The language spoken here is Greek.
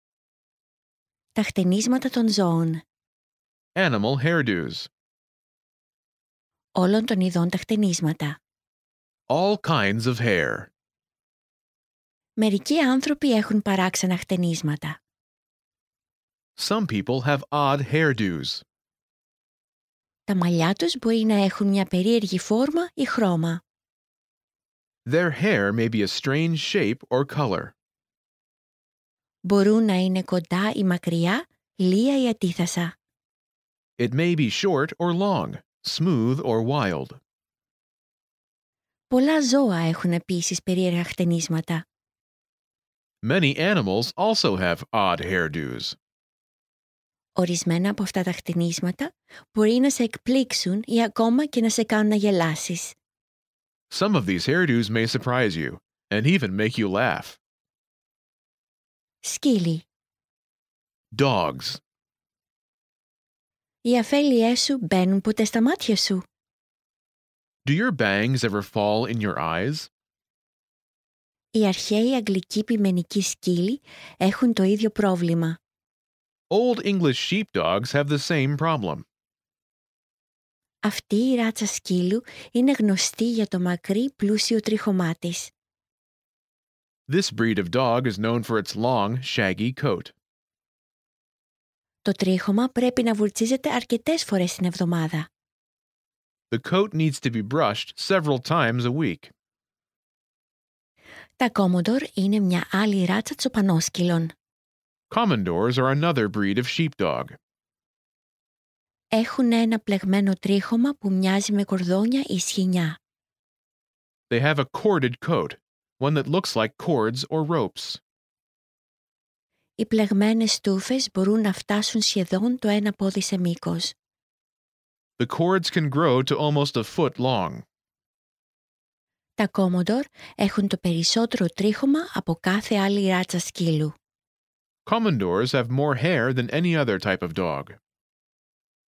Τα χτενίσματα των ζώων. Animal hairdos. Όλων των ειδών τα χτενίσματα. All kinds of hair. Μερικοί άνθρωποι έχουν παράξενα χτενίσματα. Some people have odd hairdos. Τα μαλλιά τους μπορεί να έχουν μια περίεργη φόρμα ή χρώμα. Their hair may be a strange shape or color. Μπορούν να είναι κοντά ή μακριά, λία ή αντίθασα. It may be short or long, smooth or wild. Πολλά ζώα έχουν επίσης περίεργα χτενίσματα. Many animals also have odd hairdos. Ορισμένα από αυτά τα χτενίσματα μπορεί να σε εκπλήξουν ή ακόμα και να σε κάνουν να γελάσεις. Some of these hairdos may surprise you and even make you laugh. Σκύλοι. Dogs. Οι αφέλειές σου μπαίνουν ποτέ στα μάτια σου. Do your bangs ever fall in your eyes? Οι αρχαίοι αγγλικοί ποιμενικοί σκύλοι έχουν το ίδιο πρόβλημα. Old English sheepdogs have the same problem. Αυτή η ράτσα σκύλου είναι γνωστή για το μακρύ πλούσιο τρίχωμά της. This breed of dog is known for its long, shaggy coat. Το τρίχωμα πρέπει να βουρτσίζεται αρκετές φορές την εβδομάδα. The coat needs to be brushed several times a week. Τα Commodore είναι μια άλλη ράτσα τσοπανόσκυλων. Commodores are another breed of sheepdog. Έχουν ένα πλεγμένο τρίχωμα που μοιάζει με κορδόνια ή σχοινιά. They have a corded coat, one that looks like cords or ropes. Οι πλεγμένες στούφες μπορούν να φτάσουν σχεδόν το ένα πόδι σε μήκος. The cords can grow to almost a foot long. Τα Commodore έχουν το περισσότερο τρίχωμα από κάθε άλλη ράτσα σκύλου. Commodores have more hair than any other type of dog.